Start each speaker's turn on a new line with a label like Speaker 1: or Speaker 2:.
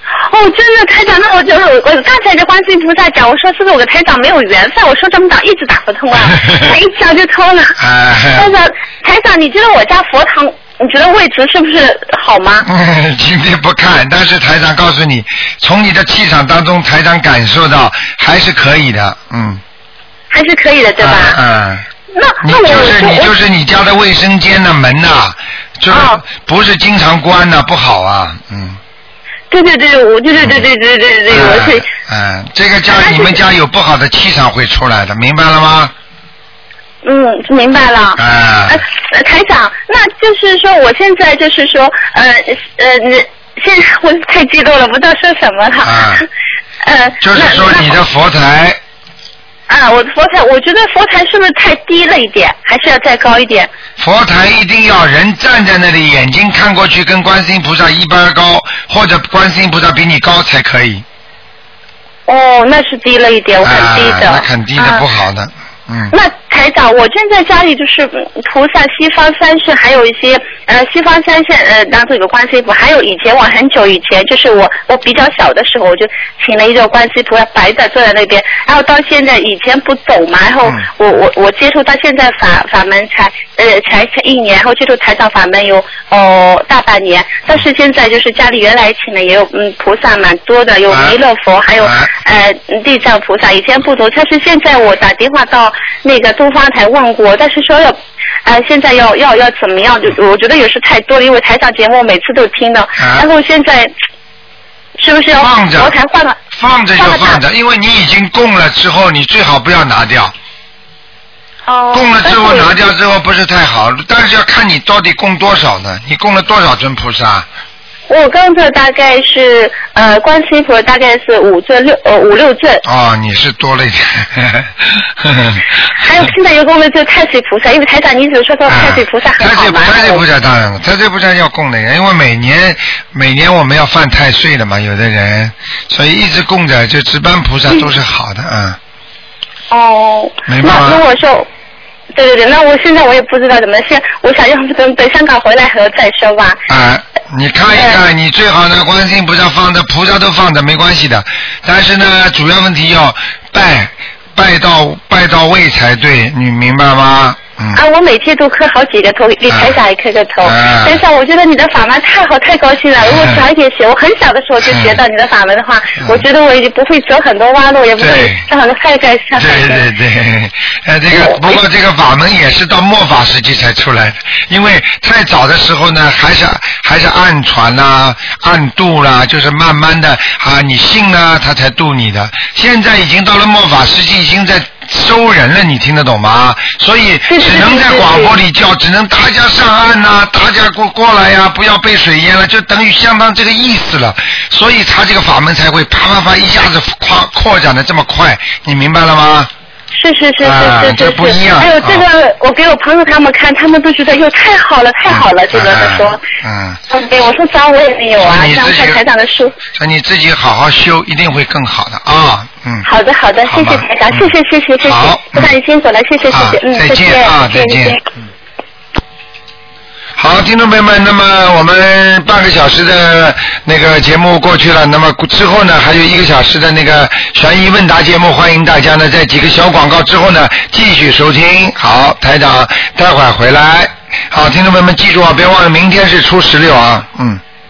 Speaker 1: 哦，真的台长，那我就我我刚才跟观世音菩萨讲，我说是不是我跟台长没有缘分？我说这么打一直打不通啊 他一讲就通了。
Speaker 2: 哎
Speaker 1: 台长，台长，你觉得我家佛堂，你觉得位置是不是好吗？
Speaker 2: 嗯， 今天不看，但是台长告诉你，从你的气场当中，台长感受到还是可以的，嗯，
Speaker 1: 还是可以的，对吧？
Speaker 2: 嗯，
Speaker 1: 那
Speaker 2: 嗯你
Speaker 1: 那我
Speaker 2: 就是
Speaker 1: 我
Speaker 2: 你就是你家的卫生间的门呐、就是
Speaker 1: 哦
Speaker 2: 不是经常关呐、不好啊，嗯，
Speaker 1: 对对对，我对对对对对对对，我
Speaker 2: 嗯
Speaker 1: 是。
Speaker 2: 嗯，这个家
Speaker 1: 但是
Speaker 2: 你们家有不好的气场会出来的，明白了吗？
Speaker 1: 嗯，明白了。
Speaker 2: 啊
Speaker 1: 呃，呃台长，那就是说，我现在就是说，呃呃，你现在 我太激动了，不知道说什么了。
Speaker 2: 啊
Speaker 1: 呃，
Speaker 2: 就是
Speaker 1: 那
Speaker 2: 说
Speaker 1: 那
Speaker 2: 你的佛台
Speaker 1: 啊，我的佛台，我觉得佛台是不是太低了一点，还是要再高一点？
Speaker 2: 佛台一定要人站在那里，眼睛看过去跟观世音菩萨一般高，或者观世音菩萨比你高才可以。
Speaker 1: 哦，那是低了一点，我很低的。
Speaker 2: 啊，那肯定的
Speaker 1: 啊
Speaker 2: 不好的，嗯。
Speaker 1: 那台长，我正在家里就是嗯菩萨、西方三世，还有一些呃西方三世呃当这个观世音菩萨，还有以前我很久以前，就是我我比较小的时候，我就请了一个观世音菩萨白的坐在那边，然后到现在以前不懂嘛，然后
Speaker 2: 嗯
Speaker 1: 我我我接触到现在法法门才呃才才一年，然后接触台长法门有哦、大半年，但是现在就是家里原来请的也有嗯菩萨蛮多的，有
Speaker 2: 啊
Speaker 1: 弥勒佛，还有
Speaker 2: 啊
Speaker 1: 呃地藏菩萨，以前不懂，但是现在我打电话到那个东方台问过，但是说要，呃现在要要要怎么样，就我觉得也是太多了，因为台上节目每次都听到，然后现在是不是要
Speaker 2: 放着
Speaker 1: 佛台换了？
Speaker 2: 放着就
Speaker 1: 放
Speaker 2: 放
Speaker 1: 着
Speaker 2: 着，因为你已经供了之后，你最好不要拿掉。
Speaker 1: 哦，
Speaker 2: 供了之后
Speaker 1: 但是我
Speaker 2: 拿掉之后不是太好，但是要看你到底供多少呢？你供了多少尊菩萨？
Speaker 1: 我刚才大概是呃，观世音菩萨大概是五尊六呃五六尊，
Speaker 2: 哦，你是多了一点。
Speaker 1: 还 有现在又供了这太岁菩萨，因为台长你一直说说啊太岁菩萨很好嘛，
Speaker 2: 啊太岁太岁
Speaker 1: 然后
Speaker 2: 菩萨当然了，太岁菩萨要供的人，因为每年每年我们要犯太岁的嘛，有的人，所以一直供着，就值班菩萨都是好的啊、
Speaker 1: 哦，
Speaker 2: 明白吗
Speaker 1: 那如果说，对对对，那我现在我也不知道怎么现，我想要不等等香港回来后再说吧。
Speaker 2: 啊。你看一看，你最好呢，观世音菩萨放着，菩萨都放着，没关系的。但是呢，主要问题要拜，拜到拜到位才对，你明白吗？嗯。
Speaker 1: 啊，我每天都磕好几个头，给台长也磕个头。
Speaker 2: 啊
Speaker 1: 台长，我觉得你的法门太好，太高兴了。如果早一点学，我很小的时候就学到你的法门的话，
Speaker 2: 嗯
Speaker 1: 我觉得我已经不会走很多弯路，也不
Speaker 2: 对
Speaker 1: 会上很多太感上
Speaker 2: 对对对，呃，这个不过这个法门也是到末法时期才出来的，因为太早的时候呢，还是还是暗传啦、暗度啦、就是慢慢的啊，你信啦，他才度你的。现在已经到了末法时期，已经在收人了，你听得懂吗？所以
Speaker 1: 对对对
Speaker 2: 只能在广播里叫，只能大家上岸呐、大家过过来呀、不要被水淹了，就等于相当这个意思了。所以他这个法门才会啪啪啪一下子扩扩展的这么快，你明白了吗？
Speaker 1: 是是是是
Speaker 2: 啊
Speaker 1: 是
Speaker 2: 这不
Speaker 1: 是
Speaker 2: 一
Speaker 1: 是，
Speaker 2: 样
Speaker 1: 还有这
Speaker 2: 啊
Speaker 1: 个，我给我朋友他们看，他们都觉得哟太好了，太好了，这个他说，
Speaker 2: 嗯，
Speaker 1: 嗯，对，我说早我也没有啊
Speaker 2: 所以，你
Speaker 1: 让
Speaker 2: 自己
Speaker 1: 看台长的书。
Speaker 2: 所以你自己好好修，一定会更好的啊。嗯，
Speaker 1: 好的，好的，
Speaker 2: 好
Speaker 1: 谢
Speaker 2: 吧
Speaker 1: 谢台长，
Speaker 2: 嗯
Speaker 1: 谢谢，谢谢，谢谢
Speaker 2: 好，
Speaker 1: 台长你辛苦了，谢谢，谢
Speaker 2: 啊
Speaker 1: 谢，嗯，
Speaker 2: 再见啊，再见。嗯好，听众朋友们，那么我们半个小时的那个节目过去了，那么之后呢，还有一个小时的那个悬疑问答节目，欢迎大家呢在几个小广告之后呢继续收听。好，台长待会儿回来。好，听众朋友们记住啊，别忘了明天是初十六啊，嗯。